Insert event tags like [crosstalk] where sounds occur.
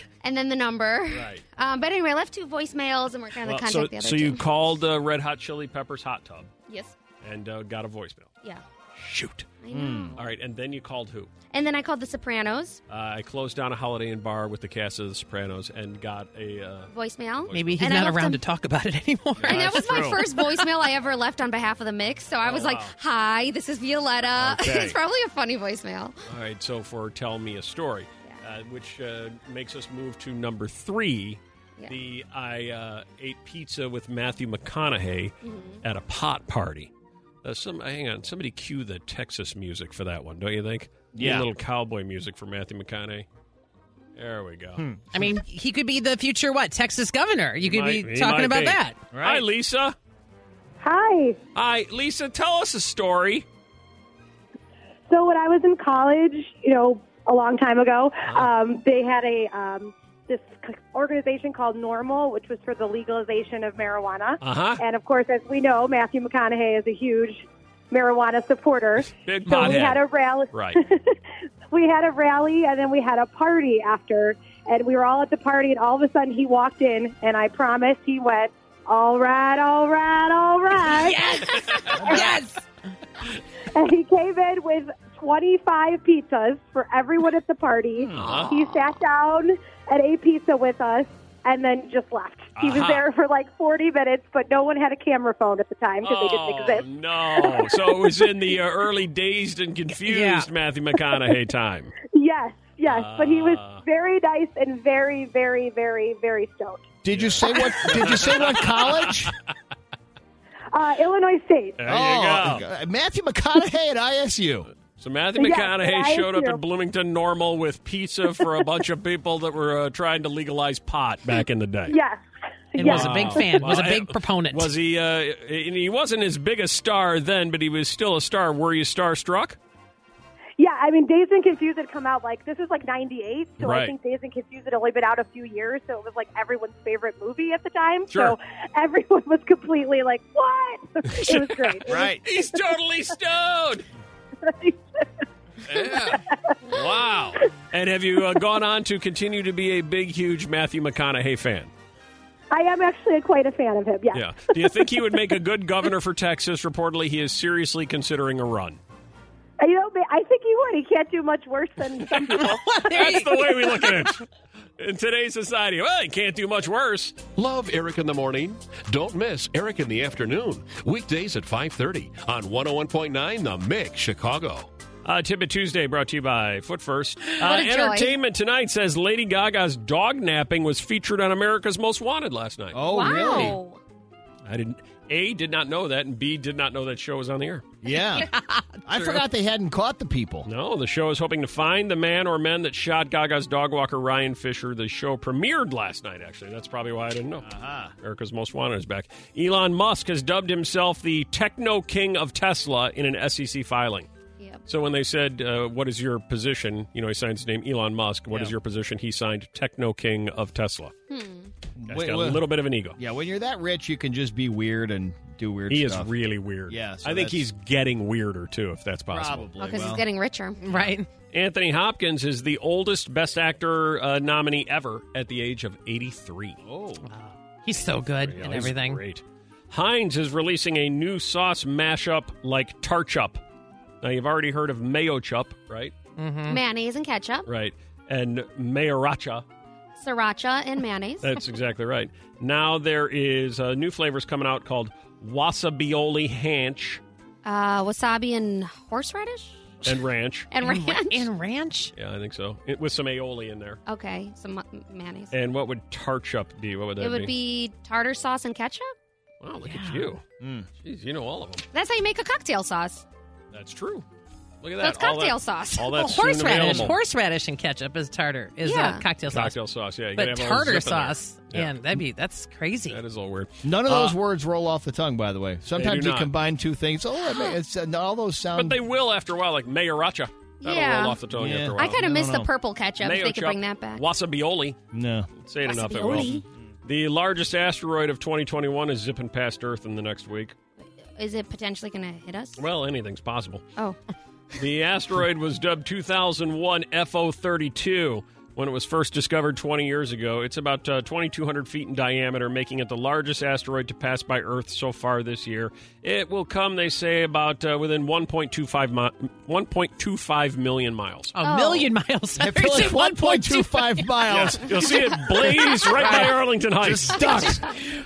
and then the number. Right. [laughs] Um, but anyway, I left two voicemails and we're going to Well, contact so the other so you two. called uh, Red Hot Chili Peppers Hot Tub Yes. and uh, got a voicemail. Yeah. Shoot. I know. All right, and then you called who? And then I called The Sopranos Uh, I closed down a Holiday Inn bar with the cast of The Sopranos and got a. Uh, voicemail. Maybe he's And I not left around him- to talk about it [laughs] anymore. And that was my true. first voicemail I ever left on behalf of the mix. So I was like, wow. hi, this is Violetta. [laughs] Okay. it's probably a funny voicemail. all right, so for Tell Me a Story, uh, which uh, makes us move to number three. Yeah. The I uh, ate pizza with Matthew McConaughey Mm-hmm. at a pot party. Uh, some hang on, somebody cue the Texas music for that one, don't you think? Need a Yeah. little cowboy music for Matthew McConaughey. There we go. I mean, he could be the future what Texas governor. You could Might- be he talking might about be. that. Hi, Lisa. Hi. Hi, Lisa. Tell us a story. So when I was in college, you know, a long time ago, Uh-huh. um, they had a um, this c- organization called Normal, which was for the legalization of marijuana. Uh-huh. And of course, as we know, Matthew McConaughey is a huge marijuana supporter. Big so we pothead. had a rally. Right. [laughs] we had a rally, and then we had a party after, and we were all at the party, and all of a sudden he walked in, and I promise he went. All right, all right, all right. yes. and he came in with 25 pizzas for everyone at the party. Uh-huh. He sat down and ate pizza with us and then just left. He was Uh-huh. there for like 40 minutes, but no one had a camera phone at the time because Oh. they didn't exist. no. So it was in the uh, early dazed and confused Matthew McConaughey time. Yes, yes, but he was very nice and very, very, very, very stoned. Did you say what? did you say what [laughs] college? Uh, Illinois State. There you go. uh, Matthew McConaughey at ISU. So Matthew Yes, McConaughey I showed up do. in Bloomington Normal with pizza for a bunch of people that were uh, trying to legalize pot back in the day. Yes. And yes. was a big fan. Was a Wow. big proponent. Was he? Uh, and he wasn't as big a star then, but he was still a star. Were you starstruck? Yeah, I mean, Dazed and Confused had come out like this was like '98, so Right. I think Dazed and Confused had only been out a few years, so it was like everyone's favorite movie at the time. Sure. So everyone was completely like, "What?" [laughs] it was [laughs] great. Right. He's totally stoned. Wow. And have you uh, gone on to continue to be a big, huge Matthew McConaughey fan? I am actually quite a fan of him. Yeah. Yeah. Do you think he would make a good governor for Texas? Reportedly, he is seriously considering a run. And, You know, I think he would. He can't do much worse [laughs] than some people. [laughs] That's the way we look at it in today's society. Well, you can't do much worse. Love Eric in the morning? Don't miss Eric in the afternoon. Weekdays at 5:30 on 101.9 The Mix Chicago. Uh, Tidbit Tuesday brought to you by Foot First. Uh, What a joy. Entertainment Tonight says Lady Gaga's dog napping was featured on America's Most Wanted last night. Oh, wow. I didn't. A did not know that, and B did not know that show was on the air. [laughs] Yeah. I forgot they hadn't caught the people. No, the show is hoping to find the man or men that shot Gaga's dog walker Ryan Fisher. The show premiered last night, actually. That's probably why I didn't know. Uh-huh. America's Most Wanted is back. Elon Musk has dubbed himself the techno king of Tesla in an SEC filing. So when they said, uh, "What is your position?" You know, he signed his name Elon Musk. What is your position? He signed Techno King of Tesla. Guy's Wait, got a wait. little bit of an ego. Yeah, when you're that rich, you can just be weird and do weird He is stuff. really weird. Yeah, so I think that's- he's getting weirder too, if that's possible. Probably. Because Oh, he's getting richer. Right. Anthony Hopkins is the oldest Best Actor uh, nominee ever at the age of 83. Oh, he's so good in everything. Great. Heinz is releasing a new sauce mashup like Tarchup. Now you've already heard of Mayo Chup, [laughs] right? Mm-hmm. Mayonnaise and ketchup, Right. And Mayoracha. sriracha and mayonnaise. That's exactly right. Now there is uh, new flavors coming out called Wasabioli Hanch Uh, wasabi and horseradish and Ranch. and ranch. [laughs] And ranch. Yeah, I think so. It, with some aioli in there. Okay, some mu- mayonnaise. And what would Tarchup be? What would that it would be? tartar sauce and ketchup. Wow, look at you. Jeez, you know all of them. That's how you make a cocktail sauce. That's true. Look at So it's cocktail sauce. [laughs] All Well, that's soon horseradish, available. horseradish and ketchup is tartar is Yeah. uh, cocktail sauce. Cocktail sauce, yeah. you but gotta have a little tartar zip in there. sauce, Yeah. man, that'd be that's crazy. That is all weird. None of those Uh, words roll off the tongue, by the way. Sometimes do you not. combine two things. Oh, I [gasps] mean, it's, and all those sound. But they will after a while, like Mayoracha. That'll Yeah. roll off the tongue Yeah. after a while. I kind of miss the know. purple ketchup. if Mayo they could chop, bring that back. Wasabioli. [laughs] [laughs] No. Say it enough, it will. Wasabioli. The largest asteroid of 2021 is zipping past Earth in the next week. Is it potentially going to hit us? Well, anything's possible. Oh, The asteroid was dubbed 2001 FO32 when it was first discovered 20 years ago. It's about uh, 2,200 feet in diameter, making it the largest asteroid to pass by Earth so far this year. It will come, they say, about uh, within 1.25 mi- 1.25 million miles. Oh. A million miles. [laughs] I feel like [laughs] 1.25 miles. Yeah. You'll see it blaze right by Arlington Heights. Just stuck.